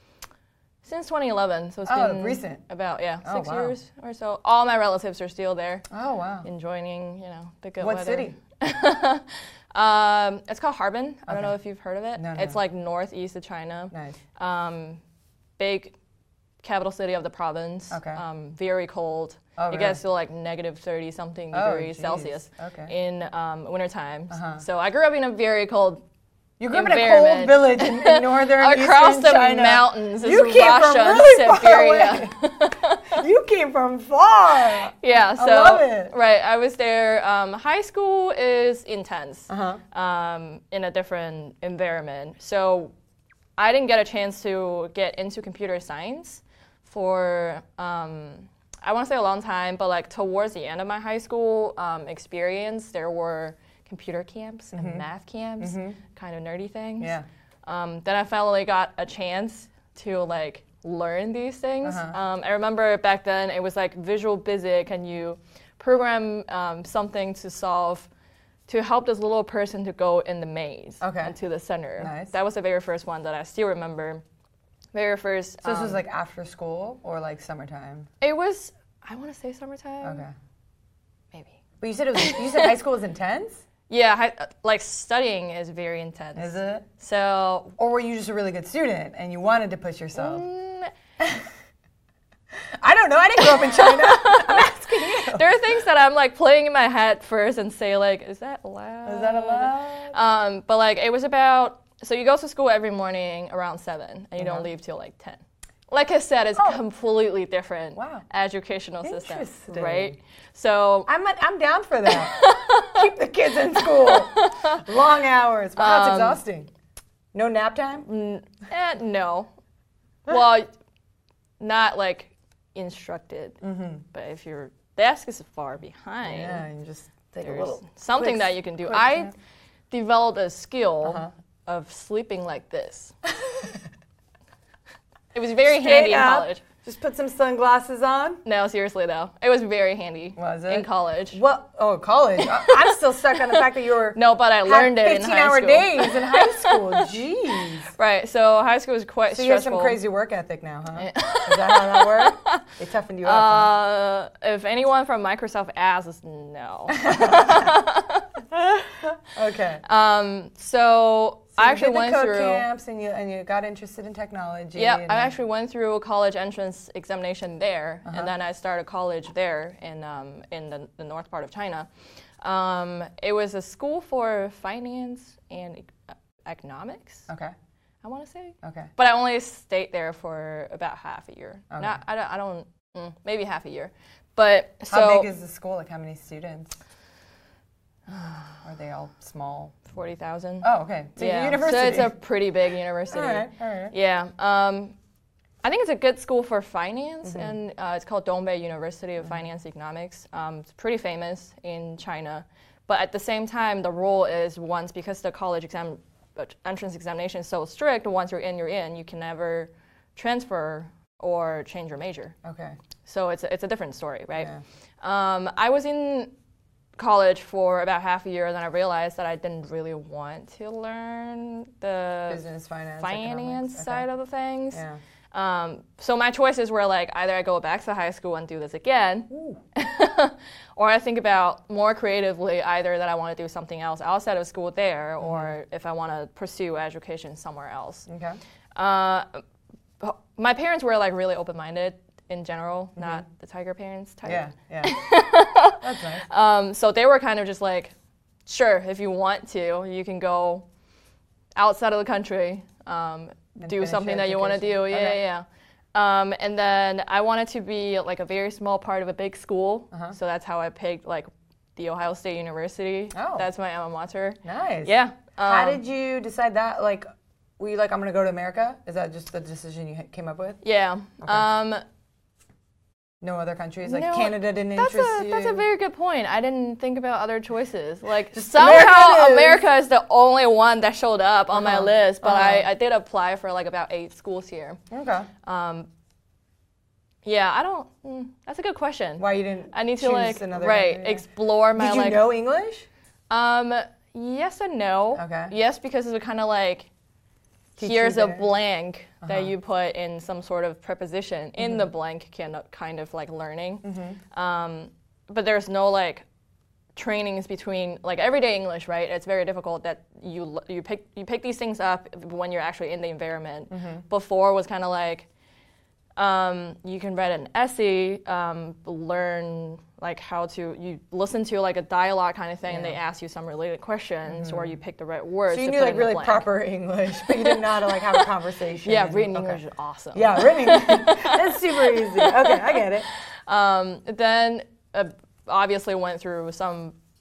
since 2011, so it's Oh, been recent. About yeah, Oh, six wow. years or so. All my relatives are still there, Oh wow. enjoying you know the good What weather. city? um, it's called Harbin. I don't know if you've heard of it. No, no, It's no. like northeast of China. Nice. Um, big capital city of the province. Okay. Um, very cold. Oh, it really? gets to like negative 30 something Oh, degrees geez. Celsius Okay. in um, winter times. Uh-huh. So I grew up in a very cold You grew up in a cold environment. village in, in northern across eastern the China. mountains is You came Russia from and really far away. Siberia. you came from far. yeah, so love it. right, I was there. Um, high school is intense Uh-huh. um, in a different environment, so I didn't get a chance to get into computer science for um, I want to say a long time, but like towards the end of my high school um, experience, there were computer camps and math camps, kind of nerdy things. Mm-hmm. Yeah. um, then I finally got a chance to like learn these things. Uh-huh. Um, I remember back then it was like Visual Basic, and you program um, something to solve to help this little person to go in the maze Okay. and to the center. Nice. That was the very first one that I still remember. Very first. So this was um, like after school or like summertime. it was. I want to say summertime. Okay. Maybe. But you said it was, you said high school was intense. Yeah, hi- like studying is very intense. Is it? So Or were you just a really good student and you wanted to push yourself? mm, I don't know. I didn't grow up in China. there are things that I'm like playing in my head first and say like, is that allowed? Is that allowed? Um, but like it was about so you go to school every morning around seven and you Uh-huh. don't leave till like ten. Like I said, it's completely different Oh. Wow. educational system, Interesting. right? So I'm, I'm down for that. Keep the kids in school. Long hours. Wow, Um, it's exhausting. No nap time? eh, no, well, not like instructed, but if your desk is far behind, Mm-hmm. Yeah, you just take a there's little. something quick- Uh-huh. that you can do. quick I nap. developed a skill of sleeping like this. it was very Straight handy in up, college. Just put some sunglasses on. No, seriously though, it was very handy. Was in it? college? What? Oh, college. I, I'm still stuck on the fact that you were No, but I had learned it in 15 high hour school. days in high school. Jeez. Right, so high school was quite So you have stressful. some crazy work ethic now, huh? Is that how that worked? They toughened you up. uh, if anyone from Microsoft asks, no. Uh, huh? Okay. um, so, I You actually did the went code through. camps and you and you got interested in technology. Yeah, and- I actually went through a college entrance examination there, Uh-huh. and then I started college there in um, in the, the north part of China. Um, it was a school for finance and ec- uh, economics, Okay. I want to say. Okay. But I only stayed there for about half a year. Okay. Not, I don't, I don't mm, maybe half a year. But so How big is the school? Like how many students? Are they all small? forty thousand. Oh, okay. So yeah. yeah. university. So it's a pretty big university. all right, all right. Yeah. Um, I think it's a good school for finance, Mm-hmm. and uh, it's called Dongbei University of Finance Economics. Um, it's pretty famous in China, but at the same time, the rule is once because the college exam uh, entrance examination is so strict. Once you're in, you're in. You can never transfer or change your major. Okay. So it's a, it's a different story, right? Yeah. Um, I was in college for about half a year, then I realized that I didn't really want to learn the Business, finance, finance economics. Okay. side of the things. Yeah. Um, so my choices were like either I go back to high school and do this again, or I think about more creatively either that I want to do something else outside of school there, or if I want to pursue education somewhere else. Okay. Uh, my parents were like really open-minded in general, not the tiger parents type. Yeah. Yeah. That's nice. Um, so they were kind of just like, sure, if you want to, you can go outside of the country, um, And do finish something your that you want to do. Yeah, education. Okay. yeah, yeah. Um, and then I wanted to be like a very small part of a big school, Uh-huh. so that's how I picked like the Ohio State University. Oh. That's my alma mater. Nice. Yeah. How um, did you decide that? Like, were you like, I'm gonna go to America? Is that just the decision you ha- came up with? yeah. Um, No other countries? Like No, Canada didn't That's interest a you? that's a very good point. I didn't think about other choices. Like Just somehow America it is. America is the only one that showed up on my Uh-huh, list, but uh-huh. I, I did apply for like about eight schools here. okay. Um, yeah, I don't. Mm, that's a good question. Why you didn't? I need to choose like another right country? explore my Did you like. know English? Um, yes and no. Okay. Yes, because it's kind of like Teach you Uh-huh. here's a better. blank that you put in some sort of preposition in Mm-hmm. the blank can kind of like learning. Um, but there's no like trainings between like everyday English, right? It's very difficult that you l- you pick you pick these things up when you're actually in the environment. Mm-hmm. Before was kind of like um, you can write an essay, um, learn like how to you listen to like a dialogue kind of thing, and they ask you some related questions, or you pick the right words. Mm-hmm. So you to knew put like in the really blank. proper English, but you didn't know how to like have a conversation. Yeah, and- written okay. English is awesome. Yeah, written English. That's super easy. Okay, I get it. Um, then uh, obviously went through some